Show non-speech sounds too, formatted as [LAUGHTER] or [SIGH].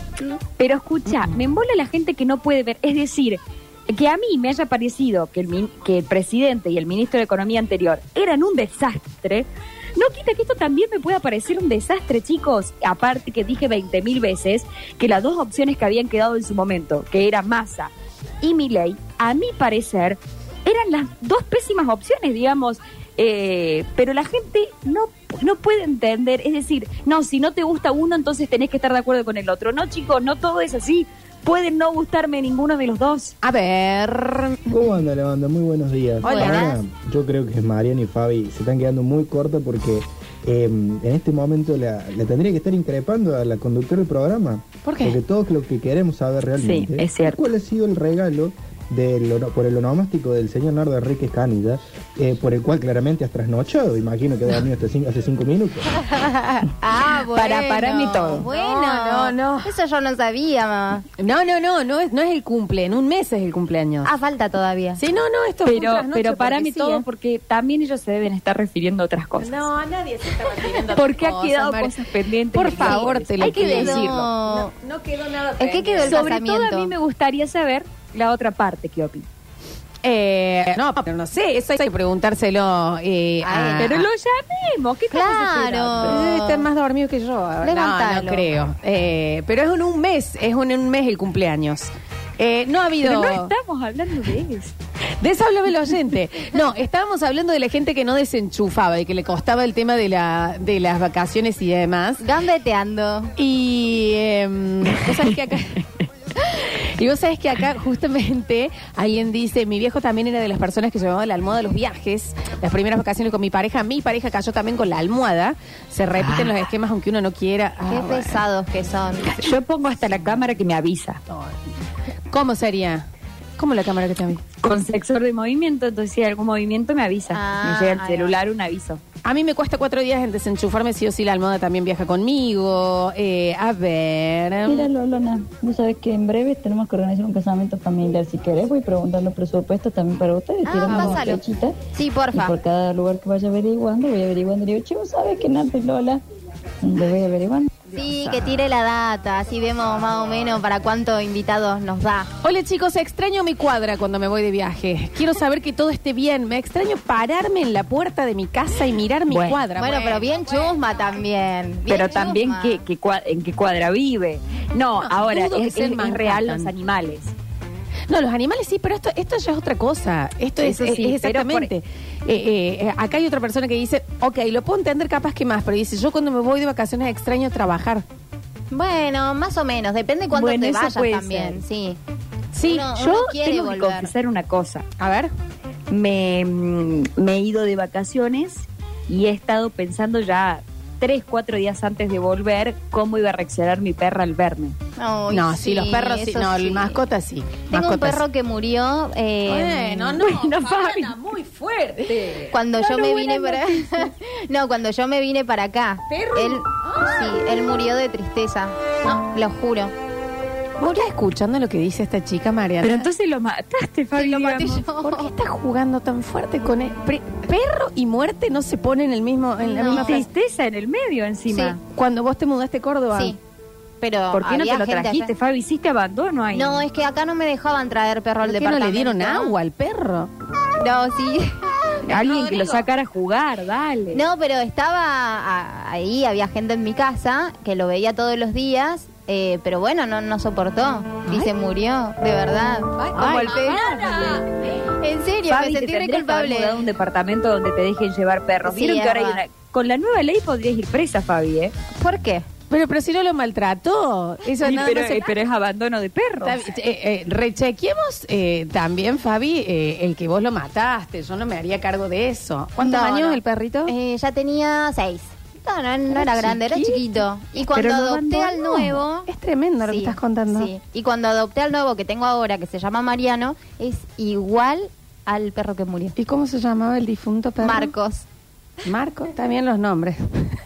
Pero escucha, me embola la gente que no puede ver. Es decir, que a mí me haya parecido que el, min- que el presidente y el ministro de Economía anterior eran un desastre. No quita que esto también me pueda parecer un desastre, chicos. Aparte que dije 20.000 veces que las dos opciones que habían quedado en su momento, que era Massa y Milei, a mi parecer, eran las dos pésimas opciones, digamos. Eh, pero la gente no, no puede entender, es decir, no, si no te gusta uno, entonces tenés que estar de acuerdo con el otro. No, chicos, no todo es así. Pueden no gustarme ninguno de los dos. A ver. ¿Cómo anda la banda? Muy buenos días. Hola. Ahora, yo creo que Mariana y Fabi se están quedando muy cortas porque eh, en este momento la, la tendría que estar increpando a la conductora del programa. ¿Por qué? Porque todo lo que queremos saber realmente Sí, es cierto. cuál ha sido el regalo del, ono- por el onomástico del señor Nardo Enrique Cánida, eh, por el cual claramente has trasnochado. Imagino que ha dormido hasta cin- hace cinco minutos. Ah, bueno. [LAUGHS] Para- para mí todo. Bueno. No, no, no. Eso yo no sabía, mamá. No, no, no, no es, no es el cumple, en un mes es el cumpleaños. Ah, falta todavía. sí, no, no, esto fue un Pero, trasnoche pero para porque mí sí, todo, ¿eh? porque también ellos se deben estar refiriendo a otras cosas. No, nadie se está manteniendo. [LAUGHS] Porque ha quedado María. cosas pendientes. Por Sí, favor, te lo hay que pido. decirlo. No, No quedó nada. ¿En qué quedó el Sobre todo casamiento? a mí me gustaría saber la otra parte, ¿qué opina? Eh, no, pero no sé, eso hay que preguntárselo eh, A a, él. Pero lo llamemos, ¿qué estamos Claro. esperando? Debe estar más dormido que yo. No, Levantalo. no creo. Eh, pero es en un mes, es un- en un mes el cumpleaños. Eh, no ha habido... Pero no estamos hablando de eso. De eso hablaba el oyente. No, estábamos hablando de la gente que no desenchufaba y que le costaba el tema de, la, de las vacaciones y demás. Gambeteando. Y em, vos sabés que acá... [LAUGHS] Y vos sabés que acá justamente alguien dice, mi viejo también era de las personas que llevaba la almohada a los viajes, las primeras vacaciones con mi pareja, mi pareja cayó también con la almohada, se repiten Ah. los esquemas aunque uno no quiera. Ah, Qué bueno. pesados que son. Yo pongo hasta la cámara que me avisa. ¿Cómo sería? ¿Cómo la cámara que te avisa? Con sensor de movimiento, entonces si hay algún movimiento me avisa. Ah, me llega ahí el celular un aviso. A mí me cuesta cuatro días en desenchufarme, sí o sí la almohada también viaja conmigo. Eh, a ver. Mira, Lolona, vos sabés que en breve tenemos que organizar un casamiento familiar. Si querés, voy preguntando los presupuestos también para ustedes. Ah, Tiramos una pásalo. fechita. Sí, Y porfa. por cada lugar que vaya averiguando, voy averiguando. y Digo, che, vos sabés que Nata y Lola. Le voy averiguando. Sí, que tire la data, así vemos más o menos para cuántos invitados nos da. Hola chicos, extraño mi cuadra cuando me voy de viaje. Quiero saber que todo esté bien. Me extraño pararme en la puerta de mi casa y mirar mi Bueno. cuadra. Bueno, pero bien chusma también. bien Pero también chusma. qué, qué cua- en qué cuadra vive. No, No, ahora dudo que es, sea es- en es Manhattan. real los animales. No, los animales sí, pero esto, esto ya es otra cosa. Esto es, Eso sí, es- es pero por- exactamente. Eh, eh, eh, acá hay otra persona que dice, ok, lo puedo entender capaz que más, pero dice, yo cuando me voy de vacaciones extraño trabajar. Bueno, más o menos, depende cuánto Bueno, te eso vayas puede también, ser. sí. Sí, Uno- Yo uno quiere tengo que volver. confesar una cosa. a ver. Me, mm, me he ido de vacaciones y he estado pensando ya tres, cuatro días antes de volver cómo iba a reaccionar mi perra al verme. Ay, no, sí, los perros sí. eso No, el mascota sí. Tengo un mascota sí. perro que murió eh, Bueno, no, Bueno, Fabiana, Fabi. muy fuerte. cuando yo Bueno, me vine buenas para [LAUGHS] no cuando yo me vine para acá. ¿Perro? Él sí, él murió de tristeza. No, lo juro. ¿Vos estás escuchando lo que dice esta chica, Mariana? Pero entonces lo mataste, Fabi. lo maté digamos. yo. ¿Por qué estás jugando tan fuerte con el pre- perro y muerte no se pone en el mismo en la No. misma frase? Tristeza en el medio encima. Cuando vos te mudaste a Córdoba. Sí. Pero ¿Por qué no había te lo gente trajiste, allá. Fabi? Hiciste abandono ahí. No, es que acá no me dejaban traer perro al ¿Por qué no departamento. le dieron agua al perro? No, sí. Alguien que Rodrigo. lo sacara a jugar, dale. No, pero estaba a- ahí, había gente en mi casa que lo veía todos los días, eh, pero bueno, no, no soportó y se murió, de verdad. Como el pe- En serio, Fabi, me sentí re te tendrías que haber culpable. mudado a un departamento donde te dejen llevar perros. Sí, Vieron es que ahora hay verdad. una- Con la nueva ley podrías ir presa, Fabi, ¿eh? ¿Por qué? Pero, pero si no lo maltrató. Eso Sí, nada pero, no se- eh, pero es abandono de perros. Está bien. Eh, eh, rechequeemos eh, también, Fabi, eh, el que vos lo mataste. Yo no me haría cargo de eso. ¿Cuántos No, años no. el perrito? Eh, ya tenía seis. No, no, no era grande, era chiquito. Y cuando Pero lo adopté al abandonó. nuevo... Es tremendo lo que Sí, estás contando. sí. Y cuando adopté al nuevo que tengo ahora, que se llama Mariano, es igual al perro que murió. ¿Y cómo se llamaba el difunto perro? Marcos. Marco, también los nombres.